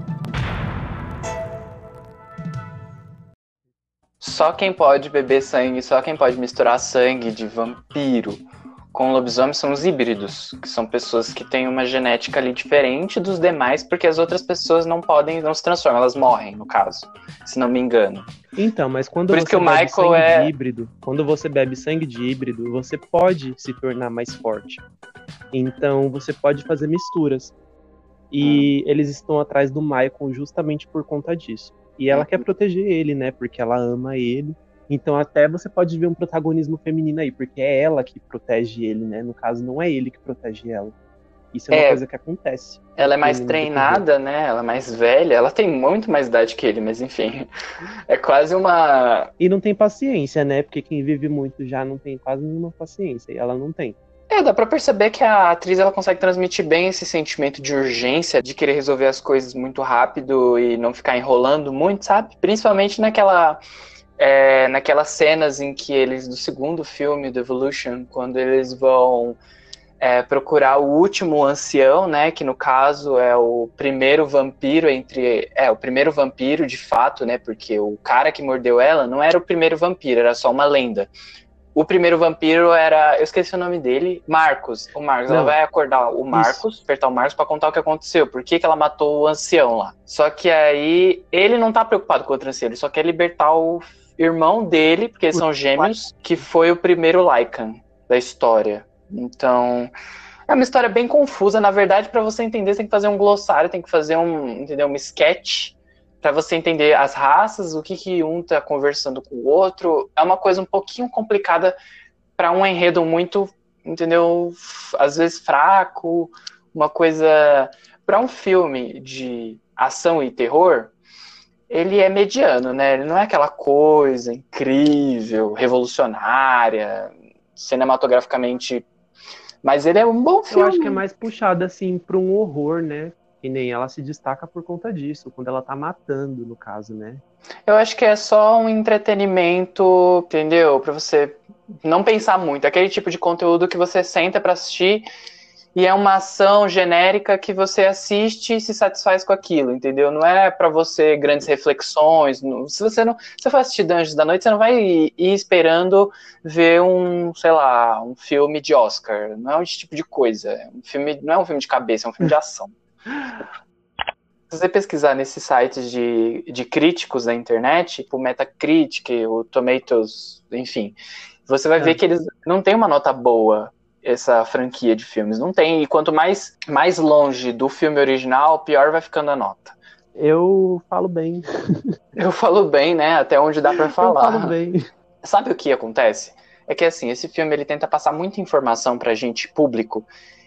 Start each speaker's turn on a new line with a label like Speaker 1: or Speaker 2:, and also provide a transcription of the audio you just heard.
Speaker 1: só quem pode beber sangue, só quem pode misturar sangue de vampiro com lobisomem são os híbridos, que são pessoas que têm uma genética ali diferente dos demais, porque as outras pessoas não podem, não se transformam, elas morrem, no caso, se não me engano.
Speaker 2: Então, mas quando
Speaker 1: Por
Speaker 2: você bebe
Speaker 1: Michael
Speaker 2: sangue
Speaker 1: é-
Speaker 2: de híbrido, quando você bebe sangue de híbrido, você pode se tornar mais forte. Então, você pode fazer misturas. E
Speaker 1: Hum.
Speaker 2: eles estão atrás do Michael justamente por conta disso. E ela
Speaker 1: Uhum.
Speaker 2: quer proteger ele, né? Porque ela ama ele. Então, até você pode ver um protagonismo feminino aí, porque é ela que protege ele, né? No caso, não é ele que protege ela. Isso é uma
Speaker 1: É.
Speaker 2: coisa que acontece.
Speaker 1: Ela é mais treinada, né? Ela é mais velha, ela tem muito mais idade que ele, mas enfim. É quase uma.
Speaker 2: E não tem paciência, né? Porque quem vive muito já não tem quase nenhuma paciência. E ela não tem.
Speaker 1: É, dá pra perceber que a atriz ela consegue transmitir bem esse sentimento de urgência, de querer resolver as coisas muito rápido e não ficar enrolando muito, sabe? Principalmente naquela. É, naquelas cenas em que eles, do segundo filme, do Evolution, quando eles vão é, procurar o último ancião, né? Que no caso é o primeiro vampiro entre. É, o primeiro vampiro de fato, né? Porque o cara que mordeu ela não era o primeiro vampiro, era só uma lenda. O primeiro vampiro era. Eu esqueci o nome dele. Marcos. O Marcos. Ela
Speaker 2: Não.
Speaker 1: vai acordar o Marcos, apertar o Marcos pra contar o que aconteceu. Por que, que ela matou o ancião lá. Só que aí ele não tá preocupado com o outro ancião, ele só quer libertar o irmão dele, porque eles são gêmeos, que foi o primeiro Lycan da história. Então. É uma história bem confusa. Na verdade, pra você entender, você tem que fazer um glossário, tem que fazer um, entendeu? Um sketch Pra você entender as raças, o que, que um tá conversando com o outro. É uma coisa um pouquinho complicada pra um enredo muito, entendeu? Às vezes fraco, uma coisa Pra um filme de ação e terror, ele é mediano, né? Ele não é aquela coisa incrível, revolucionária, cinematograficamente. Mas ele é um bom
Speaker 2: Eu
Speaker 1: filme.
Speaker 2: acho que é mais puxado assim pra um horror, né? E nem ela se destaca por conta disso, quando ela tá matando, no caso, né?
Speaker 1: Eu acho que é só um entretenimento, entendeu? Pra você não pensar muito. Aquele tipo de conteúdo que você senta pra assistir e é uma ação genérica que você assiste e se satisfaz com aquilo, entendeu? Não é pra você grandes reflexões. não- Se você não, se for assistir Dungeons da Noite, você não vai ir ir esperando ver um, sei lá, um filme de Oscar. Não é esse tipo de coisa. É Um filme, não é um filme de cabeça, é um filme de ação. Se você pesquisar nesses sites de, de críticos da internet, tipo o Metacritic, o Tomatoes, enfim, você vai
Speaker 2: É.
Speaker 1: ver que eles não têm uma nota boa essa franquia de filmes. Não tem. E quanto mais, mais longe do filme original, pior vai ficando a nota.
Speaker 2: Eu falo bem.
Speaker 1: Eu falo bem, né? Até onde dá pra
Speaker 2: Eu
Speaker 1: falar.
Speaker 2: falo bem.
Speaker 1: Sabe o que acontece? É que assim, esse filme ele tenta passar muita informação pra gente público